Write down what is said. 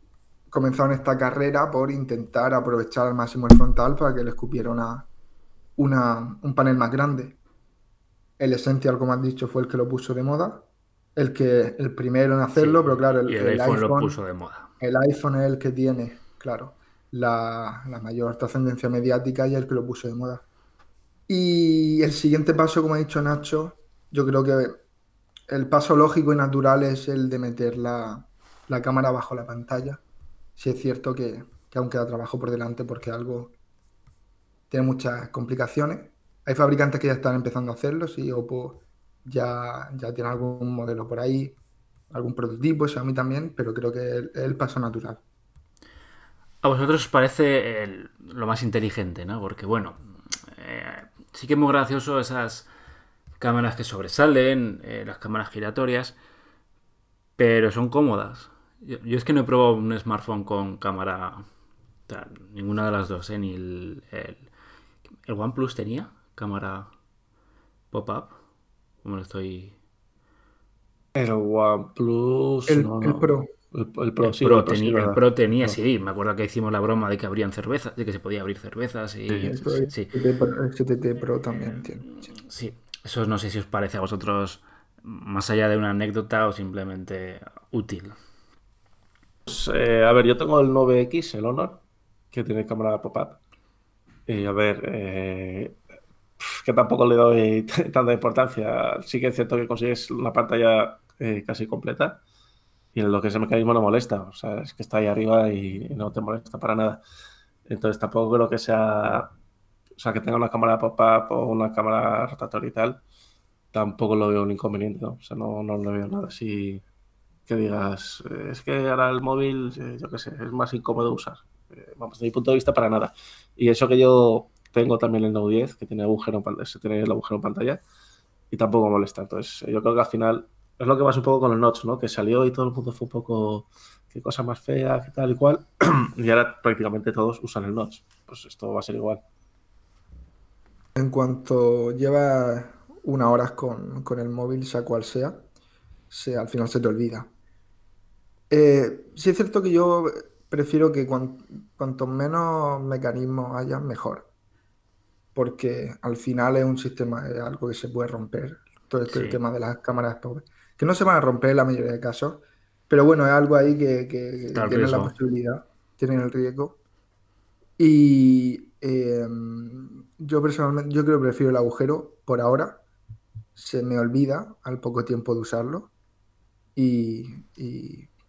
comenzaron esta carrera por intentar aprovechar al máximo el frontal para que les cupiera una, un panel más grande. El Essential, como has dicho, fue el que lo puso de moda, el que el primero en hacerlo, pero claro, el, iPhone, lo puso de moda. El iPhone es el que tiene, claro, la, la mayor trascendencia mediática y el que lo puso de moda. Y el siguiente paso, como ha dicho Nacho, yo creo que el paso lógico y natural es el de meter la, cámara bajo la pantalla. Si es cierto que, aún queda trabajo por delante porque algo tiene muchas complicaciones. Hay fabricantes que ya están empezando a hacerlo, si Oppo ya, ya tiene algún modelo por ahí, algún prototipo, a mí también, pero creo que es el, paso natural. A vosotros os parece lo más inteligente, ¿no? Porque bueno, eh, sí que es muy gracioso esas cámaras que sobresalen, eh, las cámaras giratorias, pero son cómodas. Yo, es que no he probado un smartphone con cámara, ninguna de las dos, ¿eh? ni el, el, OnePlus tenía cámara pop-up, como lo estoy... El OnePlus... El, el Pro. El, Pro, sí, Pro, tenía, el Pro tenía, sí, me acuerdo que hicimos la broma de que abrían cervezas, de que se podía abrir cervezas y... Sí, el HTT Pro también tiene. Sí, eso no sé si os parece a vosotros más allá de una anécdota o simplemente útil. Pues, eh, a ver, yo tengo el 9X, el Honor, que tiene cámara pop-up. Y a ver, eh, que tampoco le doy tanta importancia. Sí que es cierto que consigues una pantalla eh, casi completa y lo que ese mecanismo no molesta. O sea, es que está ahí arriba y no te molesta para nada. Entonces tampoco creo que sea o sea, que tenga una cámara pop-up o una cámara rotatoria y tal, tampoco lo veo un inconveniente, ¿no? O sea, no, no lo veo nada así que digas, eh, es que ahora el móvil, eh, yo qué sé, es más incómodo usar. Eh, vamos, desde mi punto de vista, para nada. Y eso que yo tengo también el Note 10, que tiene agujero en tiene el agujero en pantalla, y tampoco molesta. Entonces, yo creo que al final es lo que pasa un poco con el Notch, ¿no? Que salió y todo el mundo fue un poco, qué cosa más fea, qué tal y cual, y ahora prácticamente todos usan el Notch. Pues esto va a ser igual. En cuanto llevas una hora con, el móvil, sea cual sea, se, al final se te olvida. Eh, sí es cierto que yo prefiero que cuanto menos mecanismos haya, mejor. Porque al final es un sistema, es algo que se puede romper. Todo este tema de las cámaras que no se van a romper en la mayoría de casos. Pero bueno, es algo ahí que, que tienen la posibilidad, tienen el riesgo. Y em, yo personalmente, yo creo que prefiero el agujero por ahora. Se me olvida al poco tiempo de usarlo. Y,